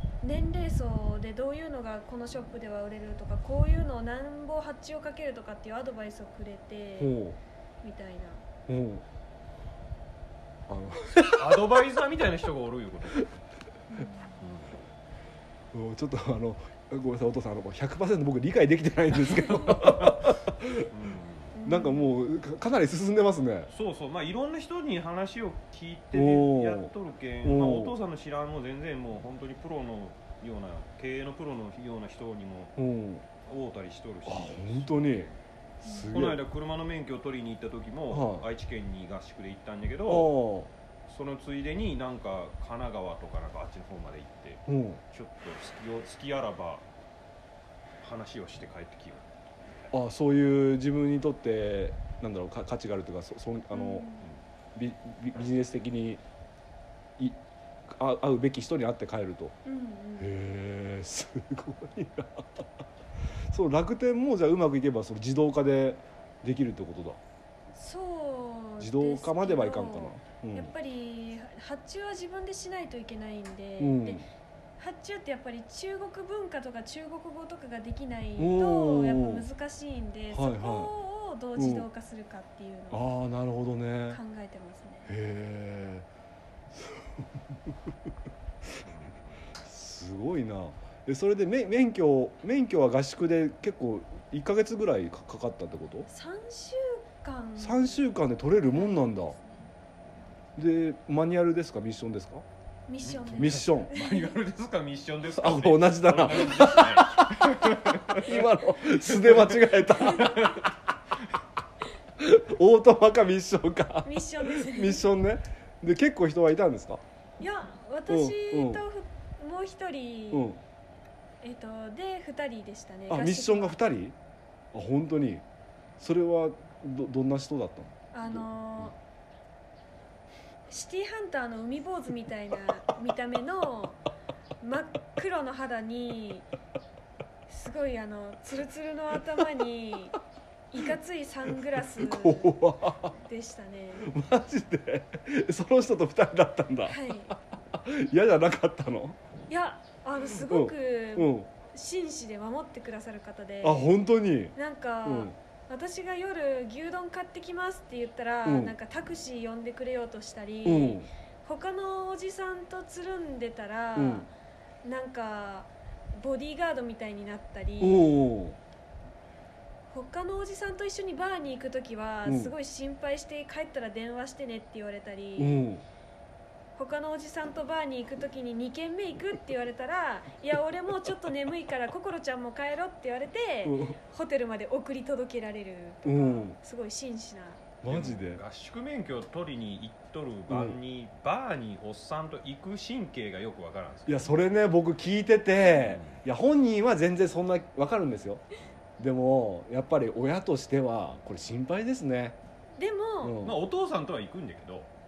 年齢層でどういうのがこのショップでは売れるとかこういうのをなんぼ発注をかけるとかっていうアドバイスをくれてほみたいなうほうあのアドバイザーみたいな人がおるいうことうんちょっとあのごめんなさいお父さんあの100%僕理解できてないんですけどうんうなんかもうかかなり進んでますねそうそうまあいろんな人に話を聞いおてーねやっとるけん、まあ、おーお父さんの知らんも全然もう本当にプロのような経営のプロのような人にもうん会うたりしとるしあ本当にすげこのえ間車の免許を取りに行った時も、は愛知県に合宿で行ったんだけあどーそのついでになんか神奈川とかなんかあっちの方まで行ってうんちょっと好き好きあらば話をして帰ってきよ うあそういう自分にとってなんだろうか価値があるというかそそんあの、ビビビジネス的にいあ会うべき人に会って帰るとうんうんうんへえすごいなそう楽天もじゃあうまくいけばその自動化でできるってことだそうで自すけど動化まではいかんかな、うやっんぱり発注は自分でしないといけないんで,、うんで発注ってやっぱり中国文化とか中国語とかができないおとーやっぱ難しいんで、はいはいそこをどう自動化するかっていうのをああなるほどね考えてますね。へえ すごいなえそれでめ免許免許は合宿で結構1か月ぐらいかかかったってこと三週間3週間で取れるもんなんだでマニュアルですかミッションですかミッションですミッションマニュアルですかミッションですかあこれ同じだな同じです ね今の素で間違えた オートマかミッションかミッションですねミッションねで結構人はいたんですかいや私うんうんとふもう一人、うんえっ、とで二人でしたねあ合宿ミッションが2人あ本当にそれはどどんな人だったのあのーシティハンターの海坊主みたいな見た目の真っ黒の肌にすごいあのツルツルの頭にいかついサングラス怖っでしたねマジでその人と2人だったんだはい嫌じゃなかったのいやあのすごうくん紳士で守ってくださる方であ本当になんか、うん私が夜牛丼買ってきますって言ったら、うんなんかタクシー呼んでくれようとしたり、うん他のおじさんとつるんでたら、うんなんかボディーガードみたいになったり、おー他のおじさんと一緒にバーに行く時は、うんすごい心配して帰ったら電話してねって言われたり、うん他のおじさんとバーに行く時に2軒目行くって言われたら「いや俺もうちょっと眠いから心ちゃんも帰ろ」って言われて、うんホテルまで送り届けられるとか、うんすごい紳士な。 マジで合宿免許を取りに行っとる晩に、バーにおっさんと行く神経がよくわからんですいよやそれね僕聞いてていや本人は全然そんなわかるんですよでもやっぱり親としてはこれ心配ですねでうも、んまあ、お父さんとは行くんだけど